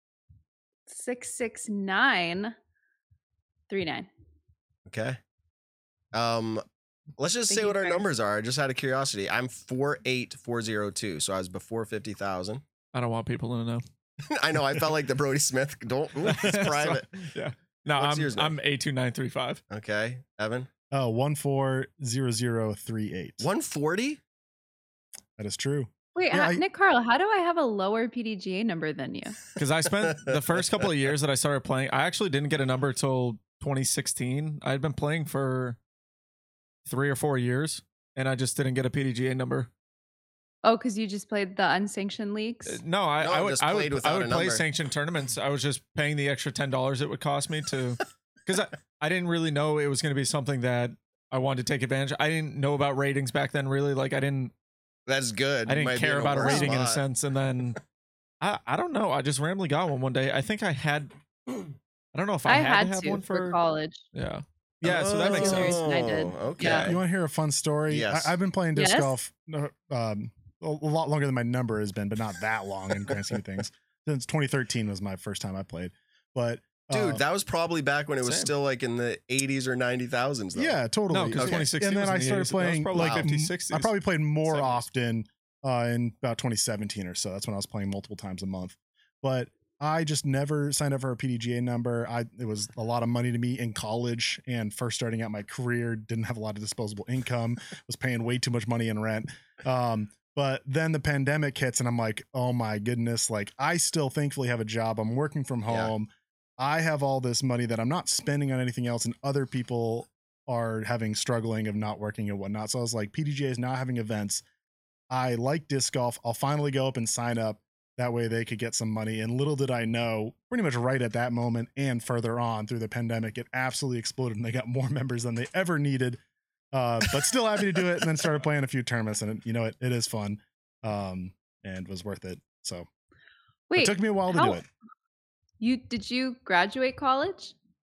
Six six nine three nine. Okay. Um, let's just Thank say what our Chris. numbers are, I just out of curiosity. I'm four eight four zero two, so I was before fifty thousand. I don't want people to know. I know. I felt like the Brodie Smith. Don't. Ooh, it's private. yeah. No, What's I'm yours now? I'm A two nine three five. Okay, Evan. Oh, one four zero zero three eight. One forty. That is true. Wait, Yeah, ha- I- Nick Carl, how do I have a lower PDGA number than you? Because I spent the first couple of years that I started playing, I actually didn't get a number till 2016. I had been playing for three or four years, and I just didn't get a PDGA number. Oh, because you just played the unsanctioned leagues. Uh, No, I, No, I would I would, I would play sanctioned tournaments. I was just paying the extra ten dollars it would cost me to, because I, I didn't really know it was going to be something that I wanted to take advantage. Of. I didn't know about ratings back then. Really, like I didn't That's good. I didn't care in about a worse rating in a sense. And then I I don't know. I just randomly got one one day. I think I had. I don't know if I, I, had, had to have to one for, for. college. yeah. Yeah. So that makes Oh, sense. I did. Okay. Yeah. You want to hear a fun story? Yes. I, I've been playing disc Yes. golf um, a, a lot longer than my number has been, but not that long in grand scheme of things. Since 2013 was my first time I played. But Dude, uh, that was probably back when it was Same. still like in the 80s or 90,000s. Though. yeah, totally. No, because Okay. 2016 and then I the started 80s, so that was playing probably like Wow. 50s, 60s. I probably played more 70s. often uh, in about 2017 or so. That's when I was playing multiple times a month. But I just never signed up for a PDGA number. I it was a lot of money to me in college and first starting out my career. Didn't have a lot of disposable income. was paying way too much money in rent. Um, but then the pandemic hits, and I'm like, oh my goodness! Like I still thankfully have a job. I'm working from Yeah. home. I have all this money that I'm not spending on anything else, and other people are having struggling of not working and whatnot. So I was like, PDGA is not having events. I like disc golf. I'll finally go up and sign up. That way they could get some money. And little did I know, pretty much right at that moment and further on through the pandemic, it absolutely exploded and they got more members than they ever needed. Uh, but still happy to do it. And then started playing a few tournaments and it, you know, it, it is fun um, and was worth it. So Wait, it took me a while to how- do it. You did you graduate college?